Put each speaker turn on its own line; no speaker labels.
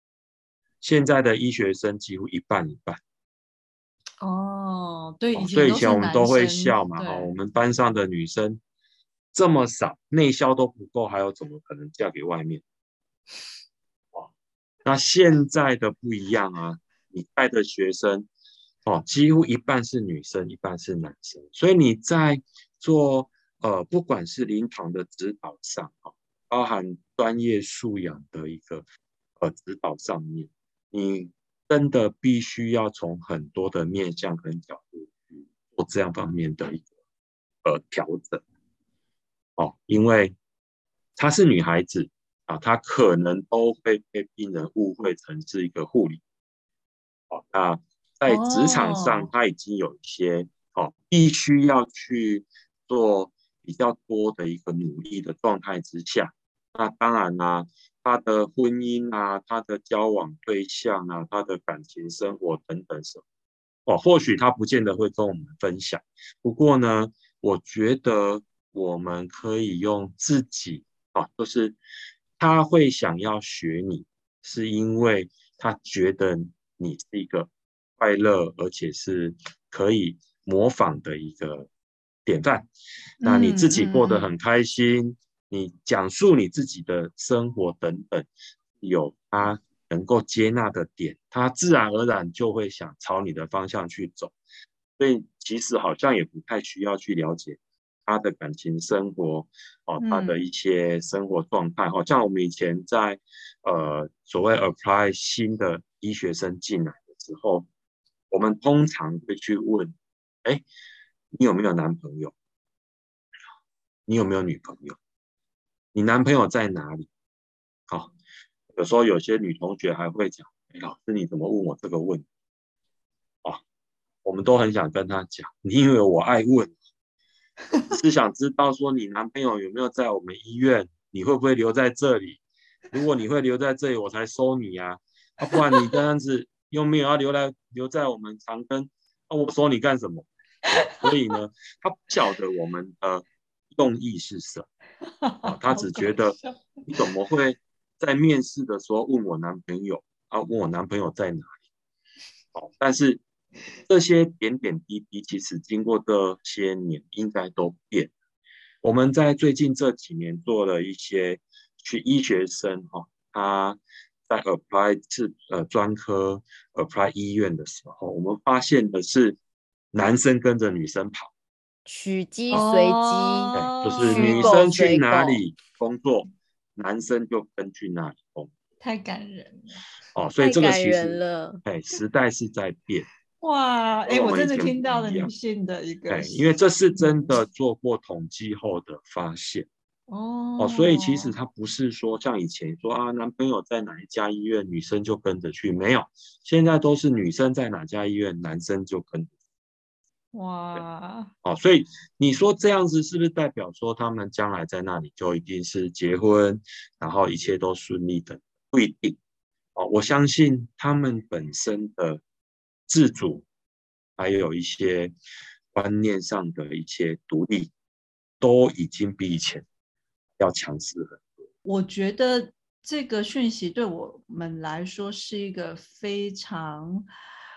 现在的医学生几乎一半一半。
哦，对，
所以以前我们都会
笑
嘛，哦，我们班上的女生这么少，内销都不够，还有怎么可能嫁给外面？哇，那现在的不一样啊，你带的学生哦，几乎一半是女生，一半是男生，所以你在。做呃，不管是临床的指导上啊，包含专业素养的一个呃指导上面，你真的必须要从很多的面向跟角度去做这样方面的一个呃调整。哦，因为她是女孩子啊，她可能都会被病人误会成是一个护理。哦，那在职场上，她已经有一些哦，必须要去做比较多的一个努力的状态之下，那当然啦，他的婚姻啊，他的交往对象啊，他的感情生活等等什么，哦，或许他不见得会跟我们分享。不过呢，我觉得我们可以用自己啊，就是他会想要学你，是因为他觉得你是一个快乐而且是可以模仿的一个典范。那你自己过得很开心。你讲述你自己的生活等等，有他能够接纳的点，他自然而然就会想朝你的方向去走。所以其实好像也不太需要去了解他的感情生活哦，他的一些生活状态。好像我们以前在呃所谓 apply 新的医学生进来的时候，我们通常会去问：哎，你有没有男朋友？你有没有女朋友？你男朋友在哪里？好，有时候有些女同学还会讲：“哎，老师你怎么问我这个问题？”啊，我们都很想跟她讲，你以为我爱问，是想知道说你男朋友有没有在我们医院？你会不会留在这里？如果你会留在这里，我才收你啊！啊，不然你这样子又没有要留来留在我们长庚，那我收你干什么？所以呢，他不晓得我们的用意是什么。啊，他只觉得你怎么会在面试的时候问我男朋友啊？问我男朋友在哪里？哦，但是这些点点滴滴，其实经过这些年应该都变。我们在最近这几年做了一些去医学生哈，他在 apply 是呃专科 apply 医院的时候，我们发现的是男生跟着女生跑。
取机随机，
就是女生去哪里工作，男生就跟去哪里工作。
太感人了
哦，所以这个其实，哎，时代是在变。
哇，哎，我真的听到了女性的一个，
因为这是真的做过统计后的发现。哦哦，所以其实他不是说像以前说啊，男朋友在哪一家医院，女生就跟着去，没有，现在都是女生在哪家医院，男生就跟。
哇，
哦，所以你说这样子是不是代表说他们将来在那里就一定是结婚，然后一切都顺利的？不一定。哦，我相信他们本身的自主，还有一些观念上的一些独立，都已经比以前要强势很多。
我觉得这个讯息对我们来说是一个非常。